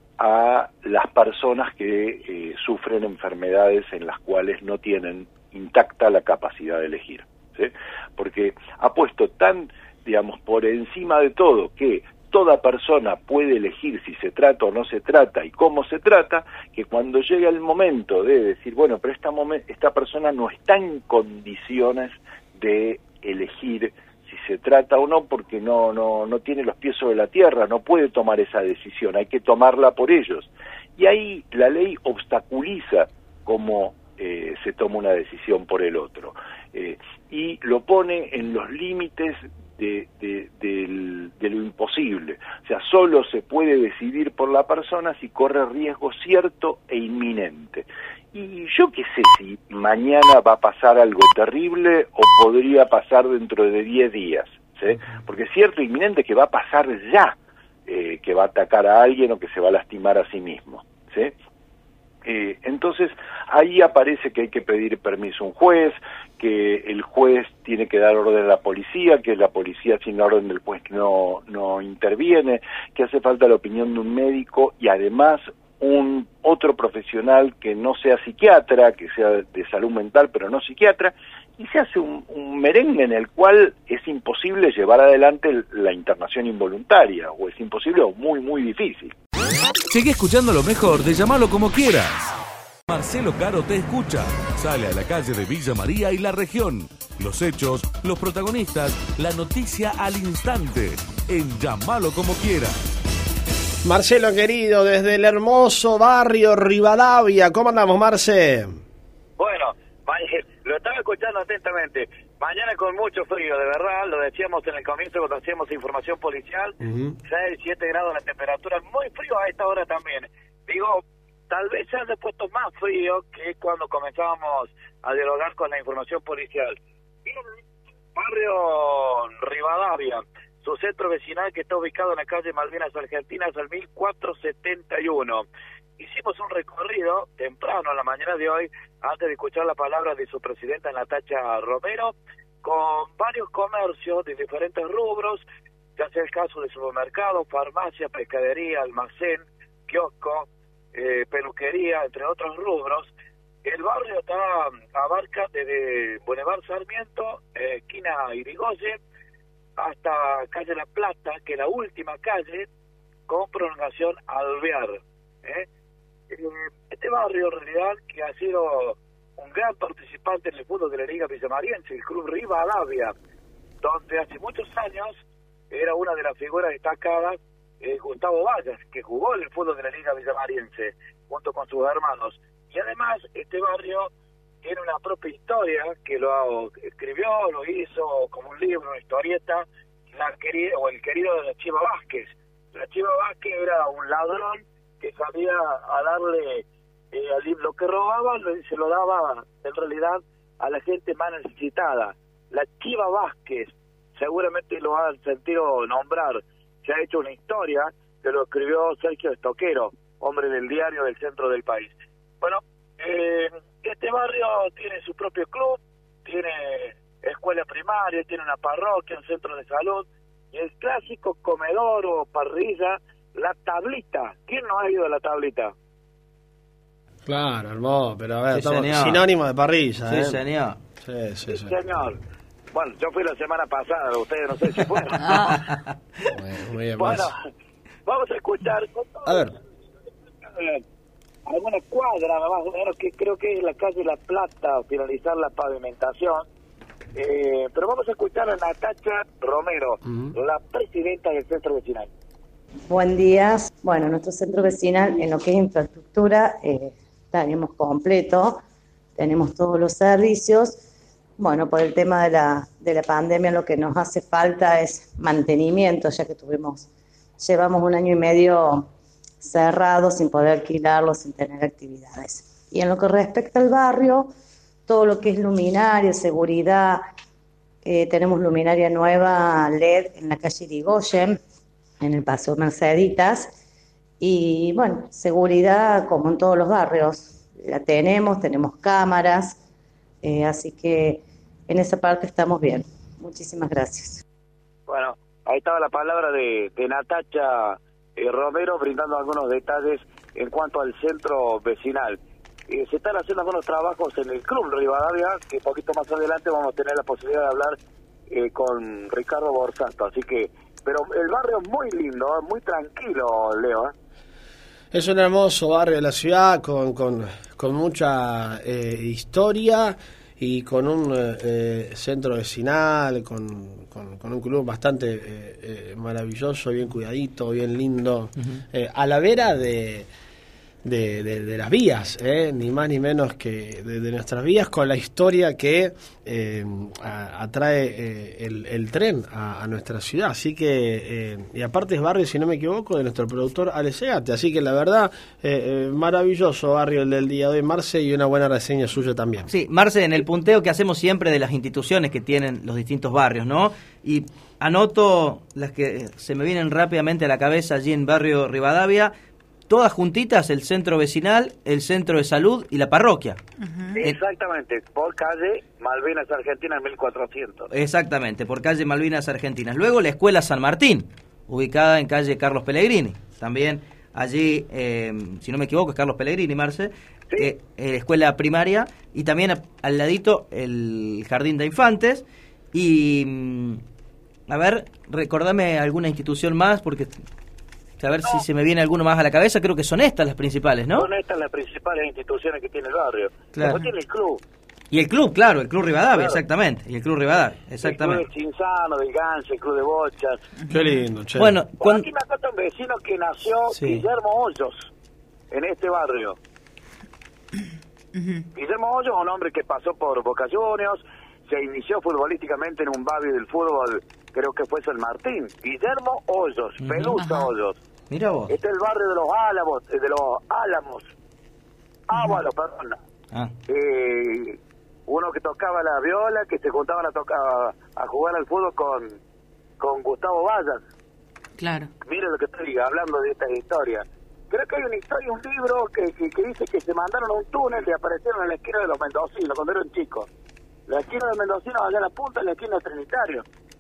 a las personas que eh, sufren enfermedades en las cuales no tienen intacta la capacidad de elegir. Porque ha puesto tan, digamos, por encima de todo que toda persona puede elegir si se trata o no se trata y cómo se trata, que cuando llega el momento de decir, bueno, pero esta, esta persona no está en condiciones de elegir se trata o no porque no, no, no tiene los pies sobre la tierra, no puede tomar esa decisión, hay que tomarla por ellos. Y ahí la ley obstaculiza cómo eh, se toma una decisión por el otro eh, y lo pone en los límites de, de, lo imposible. O sea, solo se puede decidir por la persona si corre riesgo cierto e inminente. Y yo qué sé si mañana va a pasar algo terrible o podría pasar dentro de 10 días, ¿sí? Porque cierto inminente que va a pasar ya, eh, que va a atacar a alguien o que se va a lastimar a sí mismo. Eh, entonces, ahí aparece que hay que pedir permiso a un juez, que el juez tiene que dar orden a la policía, que la policía sin orden del juez no, no interviene, que hace falta la opinión de un médico y además un otro profesional que no sea psiquiatra, que sea de salud mental, pero no psiquiatra, y se hace un, un, merengue en el cual es imposible llevar adelante la internación involuntaria, o es imposible o muy, muy difícil. Sigue escuchando lo mejor de llamarlo como quieras. Marcelo Caro te escucha. Sale a la calle de Villa María y la región. Los hechos, los protagonistas, la noticia al instante. En llamalo como quieras. Marcelo querido, desde el hermoso barrio Rivadavia. ¿Cómo andamos, Marce? Bueno, lo estaba escuchando atentamente. Mañana con mucho frío, de verdad, lo decíamos en el comienzo cuando hacíamos información policial, uh -huh. 6, 7 grados la temperatura, muy frío a esta hora también. Digo, tal vez se haya puesto más frío que cuando comenzábamos a dialogar con la información policial. Barrio Rivadavia, su centro vecinal que está ubicado en la calle Malvinas Argentinas al 1471. Hicimos un recorrido temprano a la mañana de hoy, antes de escuchar la palabra de su presidenta Natacha Romero, con varios comercios de diferentes rubros, ya sea el caso de supermercado, farmacia, pescadería, almacén, kiosco, eh, peluquería, entre otros rubros. El barrio está abarca desde Boulevard Sarmiento, eh, esquina Irigoyen, hasta calle La Plata, que es la última calle con prolongación Alvear. ¿eh? Este barrio, en realidad, que ha sido un gran participante en el fútbol de la Liga Villamariense, el Club Rivadavia, donde hace muchos años era una de las figuras destacadas eh, Gustavo Vallas, que jugó en el fútbol de la Liga Villamariense, junto con sus hermanos. Y además, este barrio tiene una propia historia que lo escribió, lo hizo como un libro, una historieta, la querida, o el querido de la Chiva Vázquez. La Chiva Vázquez era un ladrón que sabía a darle eh, libro que robaba, lo, se lo daba en realidad a la gente más necesitada. La Chiva Vázquez, seguramente lo han sentido nombrar, se ha hecho una historia que lo escribió Sergio Estoquero, hombre del diario del centro del país. Bueno, eh, este barrio tiene su propio club, tiene escuela primaria, tiene una parroquia, un centro de salud, y el clásico comedor o parrilla, la tablita. ¿Quién no ha ido a la tablita? Claro, hermoso, pero a ver, Sí, estamos señor. sinónimo de parrilla, Sí, ¿eh? señor. Sí, sí, sí. Señor. Bueno, yo fui la semana pasada, ustedes no sé si fueron. Bueno, muy bien, bueno, Marce. vamos a escuchar A ver, alguna cuadra más o menos que creo que es la calle La Plata, finalizar la pavimentación. Eh, pero vamos a escuchar a Natacha Romero, la presidenta del centro vecinal. Buen día. Bueno, nuestro centro vecinal en lo que es infraestructura eh, tenemos completo, tenemos todos los servicios. Bueno, por el tema de la, de la pandemia lo que nos hace falta es mantenimiento, ya que tuvimos, llevamos un año y medio cerrado sin poder alquilarlo, sin tener actividades. Y en lo que respecta al barrio, todo lo que es luminaria, seguridad, eh, tenemos luminaria nueva LED en la calle Irigoyen, en el Paso Merceditas. Y bueno, seguridad como en todos los barrios, la tenemos, tenemos cámaras, eh, así que en esa parte estamos bien. Muchísimas gracias. Bueno, ahí estaba la palabra de, de Natacha eh, Romero brindando algunos detalles en cuanto al centro vecinal. Eh, se están haciendo algunos trabajos en el Club Rivadavia, que poquito más adelante vamos a tener la posibilidad de hablar eh, con Ricardo Borsato. Así que, pero el barrio es muy lindo, eh, muy tranquilo, Leo. ¿eh? es un hermoso barrio de la ciudad con, con, con mucha eh, historia y con un eh, eh, centro vecinal, con, con, con un club bastante eh, eh, maravilloso, bien cuidadito, bien lindo, eh, a la vera de, de, de- de las vías, ¿eh? ni más ni menos que de, nuestras vías, con la historia que eh, atrae eh, el, el tren a, nuestra ciudad. Así que, eh, y aparte es barrio, si no me equivoco, de nuestro productor Alex Egate. Así que la verdad, eh, maravilloso barrio el del día de hoy, Marce, y una buena reseña suya también. Sí, Marce, en el punteo que hacemos siempre de las instituciones que tienen los distintos barrios, ¿no? Y anoto las que se me vienen rápidamente a la cabeza allí en barrio Rivadavia. Todas juntitas, el centro vecinal, el centro de salud y la parroquia. Exactamente, por calle Malvinas Argentina 1400. Exactamente, por calle Malvinas Argentinas. Luego la escuela San Martín, ubicada en calle Carlos Pellegrini. También allí, eh, si no me equivoco, es Carlos Pellegrini, Marce, eh, eh, escuela primaria. Y también al ladito el jardín de infantes. Y, mm, a ver, recordame alguna institución más, porque a ver si se me viene alguno más a la cabeza. Creo que son estas las principales, ¿no? Son estas las principales instituciones que tiene el barrio. Claro. Después tiene el club. Y el club, claro, el club Rivadavia, Claro. exactamente. Y el club Rivadavia, El exactamente. club de Cinzano, del el club de Bochas. Qué lindo, che. Bueno, Por cuando... aquí me cuenta un vecino que nació Sí. Guillermo Hoyos en este barrio. Guillermo Hoyos, un hombre que pasó por Boca Juniors, se inició futbolísticamente en un barrio del fútbol, creo que fue San Martín. Guillermo Hoyos. Pelusa Ajá. Hoyos. Mira vos. Este es el barrio de los Álamos, eh, de los Álamos. Ábalos, perdón. Ah, Eh, uno que tocaba la viola, que se juntaban a tocar a jugar al fútbol con, con Gustavo Vallas. Claro. Mire lo que estoy hablando de esta historia. Creo que hay una historia, un libro que, que, que dice que se mandaron a un túnel y aparecieron en la esquina de los mendocinos cuando eran chicos. La esquina de los mendocinos allá en la punta y la esquina de Trinitario.